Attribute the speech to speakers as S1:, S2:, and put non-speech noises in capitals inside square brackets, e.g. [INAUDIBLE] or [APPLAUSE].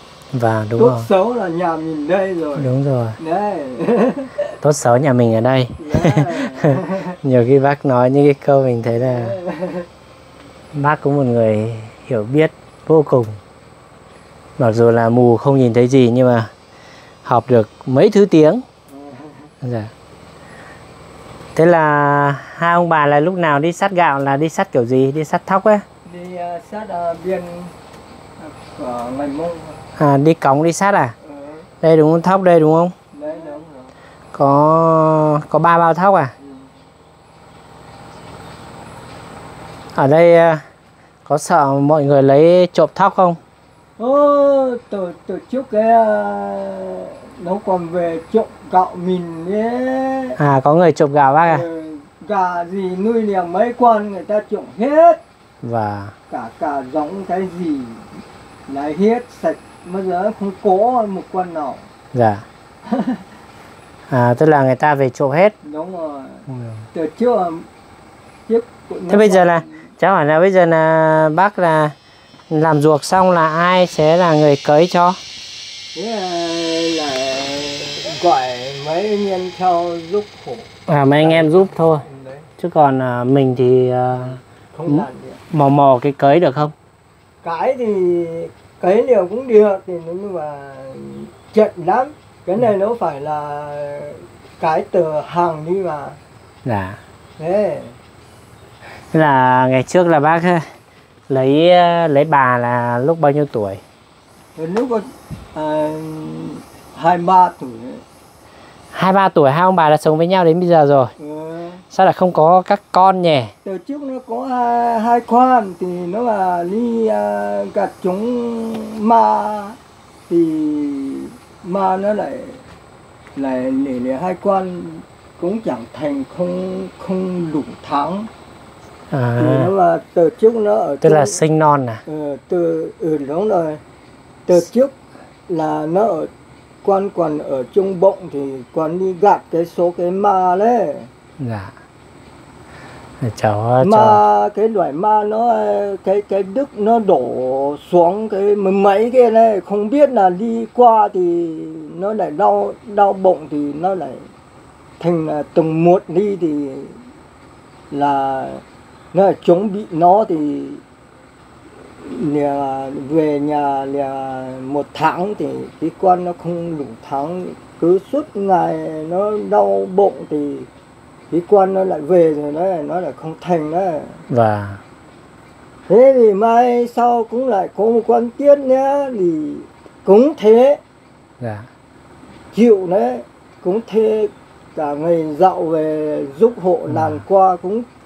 S1: và đúng
S2: Tốt
S1: rồi
S2: xấu là nhà mình đây rồi.
S1: đúng rồi
S2: Đấy. [LAUGHS]
S1: tốt xấu nhà mình ở đây
S2: Đấy. [LAUGHS]
S1: nhiều khi bác nói những cái câu mình thấy là bác cũng một người hiểu biết vô cùng mặc dù là mù không nhìn thấy gì nhưng mà học được mấy thứ tiếng dạ. thế là hai ông bà là lúc nào đi sắt gạo là đi sắt kiểu gì đi sắt thóc ấy
S2: đi uh, sát uh, biên của ngày mông.
S1: À, đi cống đi sắt à?
S2: Ừ,
S1: đây đúng không thóc đây đúng không?
S2: Đấy đúng rồi.
S1: Có có ba bao thóc à?
S2: Ừ.
S1: ở đây à, có sợ mọi người lấy trộm thóc không?
S2: Ô, từ từ trước cái uh, nó còn về trộm gạo mình ấy
S1: à có người trộm gạo bác à?
S2: Ừ, gà gì nuôi nhà mấy con người ta trộm hết
S1: và
S2: cả cả giống cái gì là hết sạch bây giờ không có một con nào.
S1: Dạ. [LAUGHS] À tức là người ta về trộm hết.
S2: Đúng rồi. Từ trước trước
S1: Thế bây giờ là cháu hỏi là bây giờ là bác là làm ruột xong là ai sẽ là người cấy cho?
S2: Thế là, là gọi mấy anh em theo giúp khổ.
S1: À mấy anh em giúp thôi.
S2: Đấy.
S1: Chứ còn à, mình thì à,
S2: không làm được
S1: mò mò cái cấy được không?
S2: Cái thì cái điều cũng được thì nó mà chậm lắm. Cái này nó phải là cái từ hàng đi mà.
S1: Dạ.
S2: Thế.
S1: Là ngày trước là bác à, lấy à, lấy bà là lúc bao nhiêu tuổi?
S2: Rồi lúc à, hai ba tuổi.
S1: Hai ba tuổi hai ông bà đã sống với nhau đến bây giờ rồi.
S2: Ừ.
S1: sao lại không có các con nhỉ?
S2: Từ trước nó có hai, hai con thì nó là đi à, gặt chúng ma. Thì ma nó lại lại để, để hai con cũng chẳng thành không không đủ tháng thì
S1: à,
S2: nó là từ trước nó ở
S1: tức là sinh non à?
S2: Ờ, từ ừ đúng rồi. Từ trước là nó ở quan còn ở trung bụng thì còn đi gạt cái số cái ma đấy.
S1: Dạ cháu
S2: ma, cái loại ma nó, cái cái đức nó đổ xuống cái mấy cái này, không biết là đi qua thì nó lại đau đau bụng thì nó lại thành là từng một đi thì là nó là chống bị nó thì là về nhà là một tháng thì cái con nó không đủ tháng, cứ suốt ngày nó đau bụng thì cái con nó lại về rồi nó lại nó lại không thành đấy
S1: và
S2: thế thì mai sau cũng lại có một con tiếp nữa thì cũng thế.
S1: Dạ.
S2: Chịu đấy cũng thuê cả ngày dạo về giúp hộ
S1: Ừ.
S2: làng qua cũng